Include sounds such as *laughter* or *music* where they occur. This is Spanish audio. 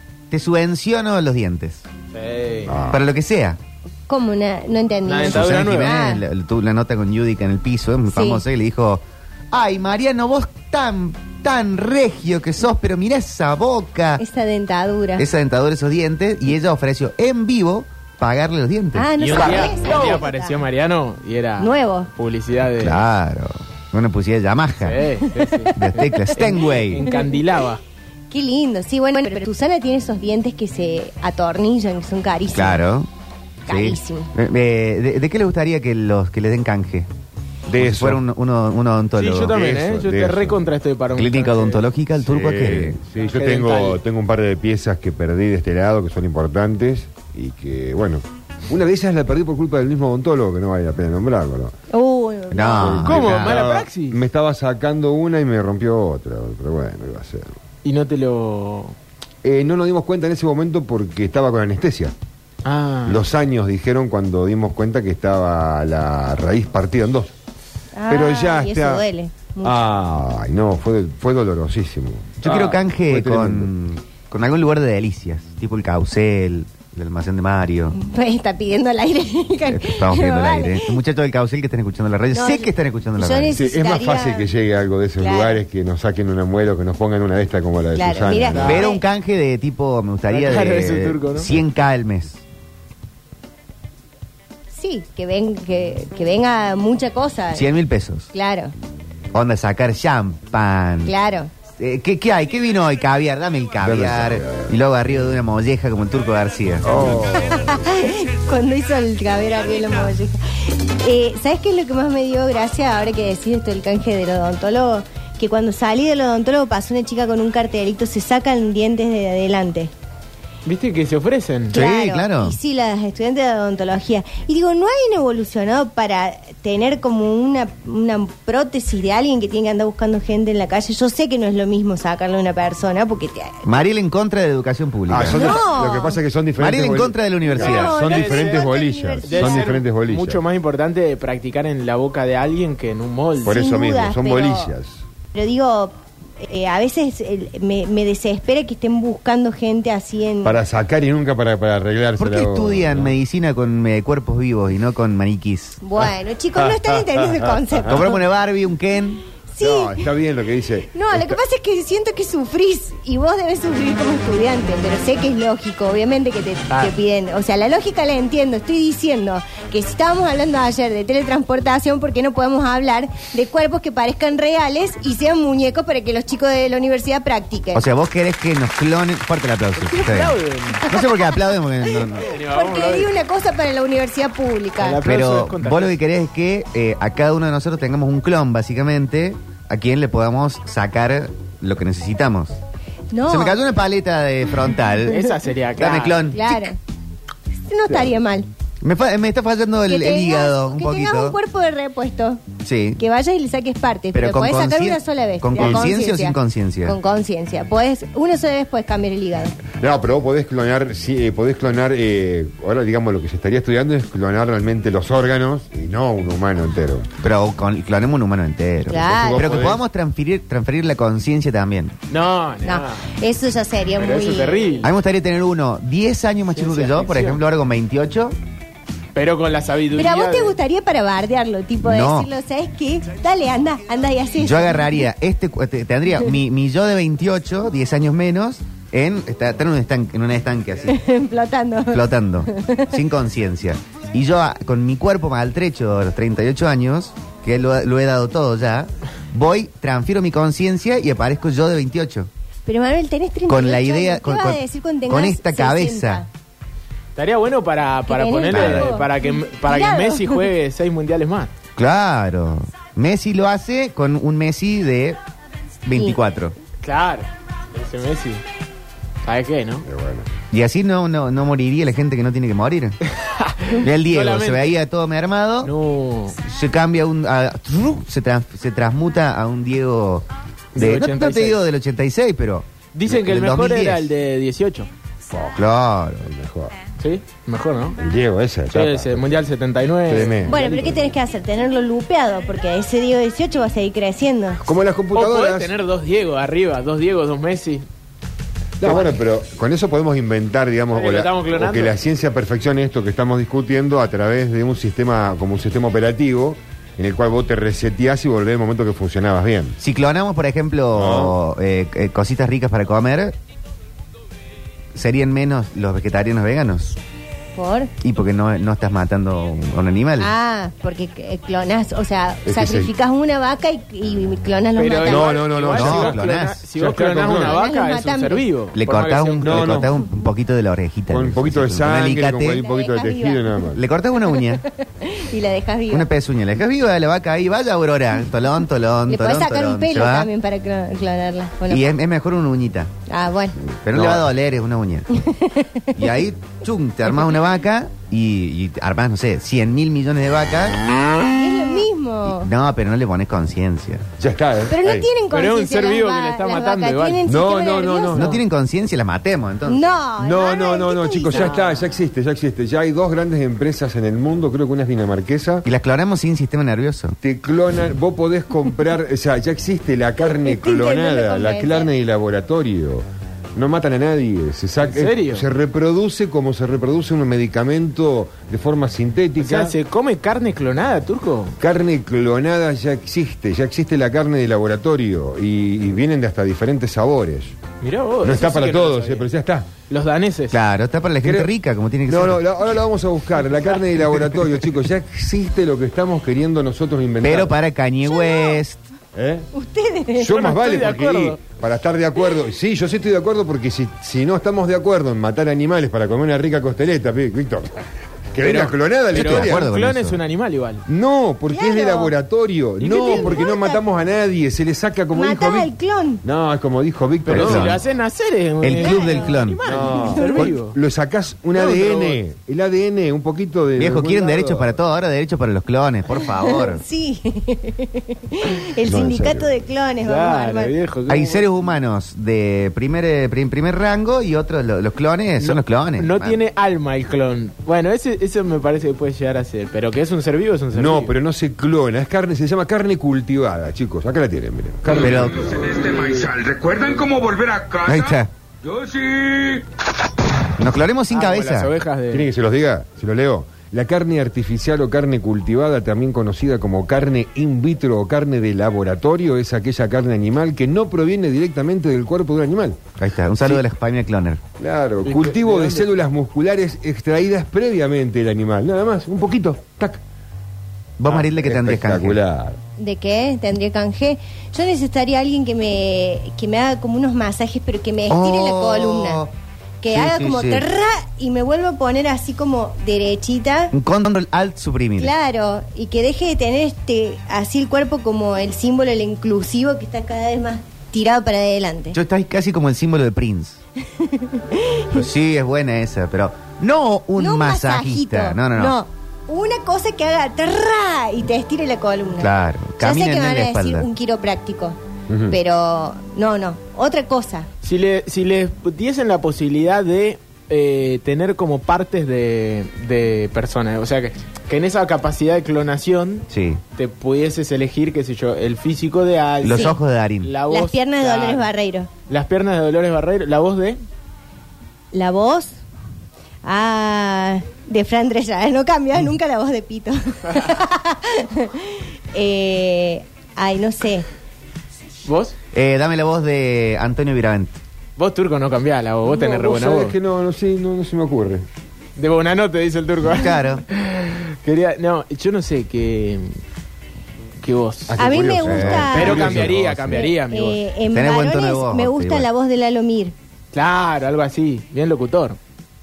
te subvenciono los dientes. Sí. Ah. Para lo que sea. Como una. No entendí. Una dentadura Susana nueva. Jiménez la- la- tuvo la nota con Yudica en el piso, es muy Ah. Sí. famosa, y le dijo: Ay, Mariano, vos tan, tan regio que sos, pero mirá esa boca, Esa dentadura. esa dentadura, esos dientes. Y ella ofreció en vivo pagarle los dientes. Ah, no y un sabía día, esa un día anécdota. apareció Mariano y era. Nuevo. Publicidad de. Claro. Bueno, pusiera Yamaha. Sí, sí, sí. *laughs* Las teclas Steinway. Encandilaba. Qué lindo. Sí, bueno, pero Susana tiene esos dientes que se atornillan, que son carísimos. Claro. Sí. Carísimo. Eh, eh, ¿de, de qué le gustaría que los que le den canje? De Como si eso. fuera un, uno- un Sí, odontólogo. yo también, De ¿eh? eso, Yo de te eso. recontra estoy para un. Clínica odontológica, el turco Sí, que. Sí, yo Ángel tengo, dental. tengo un par de piezas que perdí de este lado que son importantes y que, bueno, una de ellas la perdí por culpa del mismo odontólogo, que no vale la pena nombrarlo. ¿no? Uy, No, ¿Cómo? no. Mala Estaba- praxis. Me estaba sacando una y me rompió otra, pero bueno, iba a ser. Y no te lo. Eh, no nos dimos cuenta en ese momento porque estaba con anestesia. Ah. Los años dijeron cuando dimos cuenta que estaba la raíz partida en dos. Pero Ay, ya Ah, y está. Eso duele. mucho. Ay, no, fue, fue dolorosísimo. Yo Ah, quiero fue canje tremendo. con, con algún lugar de delicias, tipo el Caucel, el almacén de Mario. Eh, Pues está pidiendo el aire. *laughs* Estamos viendo el aire. Los muchachos del Caucel que están escuchando la radio, No, sé yo- que están escuchando la yo radio. neces- Sí, es más necesitaría- fácil que llegue algo de esos Claro. lugares que nos saquen una muela o que nos pongan una de estas como la de Claro, Susana. mira, ¿no? Pero un canje de tipo, me gustaría Claro, ese de turco, ¿no? 100k al mes. Sí, que, ven, que, que venga mucha cosa. 100 mil pesos. Claro, Onda, sacar champán. claro. Eh, ¿qué, qué hay? ¿Qué vino hoy? Caviar, dame el caviar. eh. Oh. Y luego arriba de una molleja como el turco García. Cuando hizo el caber arriba la molleja. Eh, ¿Sabes qué es lo que más me dio gracia ahora que decís esto el canje del odontólogo? Que cuando salí del odontólogo pasó una chica con un cartelito, se sacan dientes de adelante. ¿Viste que se ofrecen? Sí, claro. Y sí, las estudiantes de odontología. Y digo, ¿no han evolucionado para tener como una, una prótesis de alguien que tiene que andar buscando gente en la calle? Yo sé que no es lo mismo sacarle a una persona porque te... Mariel en contra de la educación pública. Ah, son No. de- lo que pasa es que son diferentes. Mariel en boli- contra de la universidad. No, son no, diferentes no, bolillas. no, Debe son ser diferentes bolillas. Mucho más importante practicar en la boca de alguien que en un molde. Por Sin eso mismo, dudas, son pero- bolillas. Pero digo, eh, a veces eh, me, me desespera que estén buscando gente así en... Para sacar y nunca para, para arreglarse. ¿Por qué la boca, estudian ¿no? medicina con eh, cuerpos vivos y no con maniquís? *laughs* Bueno, chicos, no están entendiendo el concepto. Compramos una Barbie, un Ken. Sí. No, está bien lo que dice. No, lo que pasa es que siento que sufrís y vos debes sufrir como estudiante, pero sé que es lógico, obviamente que te, Ah. te piden, o sea, la lógica la entiendo, estoy diciendo que si estábamos hablando ayer de teletransportación, ¿por qué no podemos hablar de cuerpos que parezcan reales y sean muñecos para que los chicos de la universidad practiquen? O sea, vos querés que nos clonen. Fuerte el aplauso. qué está bien. aplauden? No sé por qué aplauden. porque no- no. Porque di una cosa para la universidad pública. El aplauso Pero es contagioso. vos lo que querés es que eh, a cada uno de nosotros tengamos un clon, básicamente, a quien le podamos sacar lo que necesitamos. No, Se me cayó una paleta de frontal. Esa sería claro. Dame clon. claro. No estaría mal. Me, fa- me está fallando el, que el tengas- hígado un que poquito. tengas un cuerpo de repuesto. sí. Que vayas y le saques partes, pero, Pero con podés sacar conscien- una sola vez. ¿con La conciencia o sin conciencia? Con conciencia. Podés- Una sola vez puedes cambiar el hígado. No, pero vos podés clonar, sí, eh, podés clonar, eh, ahora digamos lo que se estaría estudiando es clonar realmente los órganos y no un humano entero. Pero con, clonemos un humano entero. Claro. Pero que Podés. podamos transferir, transferir la conciencia también. No, no. No, eso ya sería Ah. Pero muy. eso es terrible. A mí me gustaría tener uno 10 años más chico que Ciencia yo, por ficción. ejemplo, ahora con 28. Pero con la sabiduría. Pero a vos te de- gustaría para bardearlo, tipo de No. decirlo, ¿sabes qué? Dale, anda, anda y así. *laughs* Yo agarraría este, cu- te- tendría mi, mi yo de 28, 10 años menos, en, está, está en, un estanque, en un *laughs* estanque así, Flotando. flotando, sin conciencia. Y yo a- con mi cuerpo maltrecho de los 38 años, que lo, lo he dado todo ya, voy, transfiero mi conciencia y aparezco yo de 28. Pero Manuel, tenés 38 Con la idea, años. ¿Qué con, vas con- a decir cuando con tengas esta 60? cabeza. Estaría bueno para, para tenés ponerle. algo. Para que, para que Tirado. *laughs* Messi juegue seis mundiales más. Claro. Messi lo hace con un Messi de 24. Claro. Ese Messi. ¿Sabes qué, no? Pero bueno. Y así no, no, no moriría la gente que no tiene que *laughs* morir. Mirá el Diego, Solamente. se veía todo mermado, No. se cambia un, a- tru- se, trans- se transmuta a un Diego Del de, no, no te 86. digo del 86, pero... Dicen que el del mejor 2010. era el de 18. Claro. El mejor. Eh. ¿Sí? Mejor, ¿no? El Diego ese. Sí, ese Mundial 79. Tremendo. Bueno, pero ¿qué tenés que hacer? Tenerlo lupeado, porque ese día 18 va a seguir creciendo. Como las Vos podés computadoras. tener dos Diego arriba, dos Diego, dos Messi. No, bueno, pero con eso podemos inventar, digamos, o Ahora que la- lo estamos clonando. o que la ciencia perfeccione esto que estamos discutiendo a través de un sistema, como un sistema operativo, en el cual vos te reseteás y volvés al momento que funcionabas bien. Si clonamos, por ejemplo, eh, eh, cositas ricas para comer, ¿serían menos los vegetarianos veganos? ¿Por? Y porque no, no estás matando a un animal. Ah, porque eh, clonás, o sea, que sacrificas una vaca y, y clonas los Pero matanos. No, igual- no, no, no, igual Si vos no, clonás. clonás, si Ya vos está, clonás con una clonás. vaca, Los es un ser matan. vivo. Le Por más que cortás sea un, No, le no. cortás un un poquito de la orejita. Con un poquito de Un sangre, alicate. con un poquito de tejido y nada más. Le cortás una uña, y la dejas viva. una pezuña, la dejas viva, la vaca ahí, vaya Aurora, tolón, tolón, le podés tolón, sacar tolón, un se pelo va. también para clon- clonarla. ¿o no? Y es, es mejor una uñita, Ah, bueno. pero no, No. le va a doler, es *laughs* una uña. y ahí, chum, te armás una vaca y, y armás, no sé, 100 mil millones de vacas. Es lo mismo. No, pero no le pones conciencia. Ya está, ¿eh? Pero no Ahí. tienen Pero es un conciencia ser vivo las que le va- está las matando vacas, igual. tienen No, sistema no, no, No, nervioso. tienen conciencia, la matemos entonces. Oh, No, No, Manuel, no, no, ¿qué no, te chicos, ya dicen? está, ya existe, ya existe. Ya hay dos grandes empresas en el mundo, creo que una es dinamarquesa. Y las clonamos sin sistema nervioso. Te clonan, vos podés comprar, o sea, ya existe la carne Estoy intentando clonada, la convencer. carne de laboratorio. No matan a nadie, se saca, ¿En serio? se reproduce como se reproduce un medicamento de forma O sea, sintética. ¿se come carne clonada, turco? Carne clonada ya existe, ya existe la carne de laboratorio y, y vienen de hasta diferentes sabores. Mirá vos. No Oh, eso está sí para que no lo todos, sabía. eh, pero ya está. Los daneses. Claro, está para la gente Creo- rica, como tiene que No, ser. no, la- ahora la vamos a buscar. La carne de laboratorio, chicos. Ya existe lo que estamos queriendo nosotros inventar. Pero para Kanye West. ¿Eh? Ustedes. Yo no más estoy vale de porque acuerdo. y, para estar de acuerdo. Sí, yo sí estoy de acuerdo porque si, si no estamos de acuerdo en matar animales para comer una rica costeleta, pi- Víctor, que venga clonada la Yo estoy de historia. acuerdo un con clon eso. es un animal igual. No, porque es de Claro. laboratorio. ¿Y No, qué te porque no importa? matamos a nadie. Se le saca como Matás dijo al Víctor. clon. No, es como dijo Víctor. Pero Pero no. si no. lo hacen nacer es un- El es club un del clon. animal, No. un ser vivo. Lo sacás un No, ADN, el ADN, un poquito de. Viejo, de quieren algún lado. derechos para todo, ahora derechos para los clones, por favor. *laughs* *laughs* *laughs* Sí. El No, en sindicato serio. de clones, vamos a Claro, armar. viejo. Hay ¿cómo? seres humanos de primer, eh, prim- primer rango y otros, lo- los clones, son los clones. No man. tiene alma el clon. Bueno, ese, eso me parece que puede llegar a ser. Pero que es un ser vivo, es un ser vivo. No, pero no se clona, es carne, se llama carne cultivada, chicos. Acá la tienen, miren. Carne Pero, en este maizal. ¿Recuerdan cómo volver a casa? Ahí está. Yo sí. nos clonemos sin Ah, como cabeza. Ah, Las ovejas de... ¿Quieren que se los diga? ¿Se los leo? La carne artificial o carne cultivada, también conocida como carne in vitro o carne de laboratorio, es aquella carne animal que no proviene directamente del cuerpo de un animal. Ahí está. Un saludo de la España Cloner. Claro, ¿Y qué- cultivo de de dónde? células musculares extraídas previamente del animal, nada más, un poquito, tac. Ah, Vos, Marilde, que tendrías canje. Espectacular. ¿De qué? ¿Tendría canje? Yo necesitaría alguien que me, que me haga como unos masajes, pero que me estire la Oh. columna. Que Sí, haga sí, como sí. terra y me vuelva a poner así como derechita. Un control alt suprimido. Claro, y que deje de tener este así el cuerpo como el símbolo, el inclusivo que está cada vez más tirado para adelante. Yo estás casi como el símbolo *laughs* de Prince. Pues sí, es buena esa, pero no un No masajista. masajito, No, no, no. una cosa que haga terra y te estire la columna. Claro, Ya sé camina que en van a la decir espalda. un quiropráctico, Ujú. pero no, no, otra cosa. Si, le, si les diesen la posibilidad de eh, tener como partes de, de personas, o sea, que, que en esa capacidad de clonación Sí. te pudieses elegir, qué sé yo, el físico de alguien. Los Sí. ojos de Darín. la voz, Las piernas de la- Dolores Barreiro. Las piernas de Dolores Barreiro, la voz de... La voz. Ah, de Fran Drescher. Ah, No cambia nunca la voz de Pito. Eh, ay, no sé. ¿Vos? Eh, dame la voz de Antonio *laughs* Viravente. Vos, turco, no cambiá la voz, vos tenés No, re vos buena sabés voz. que no, no, sé, no, no se me ocurre. De Bonanote, dice *laughs* el turco. Claro. Quería, no, yo no sé qué... qué voz. Ah, A qué mí me curioso. gusta- Pero Curioso. cambiaría, cambiaría mi voz. Eh, en Tenés buen varones tono de voz, me Orti, gusta igual. la voz de Lalo Mir. Claro, algo así, bien locutor.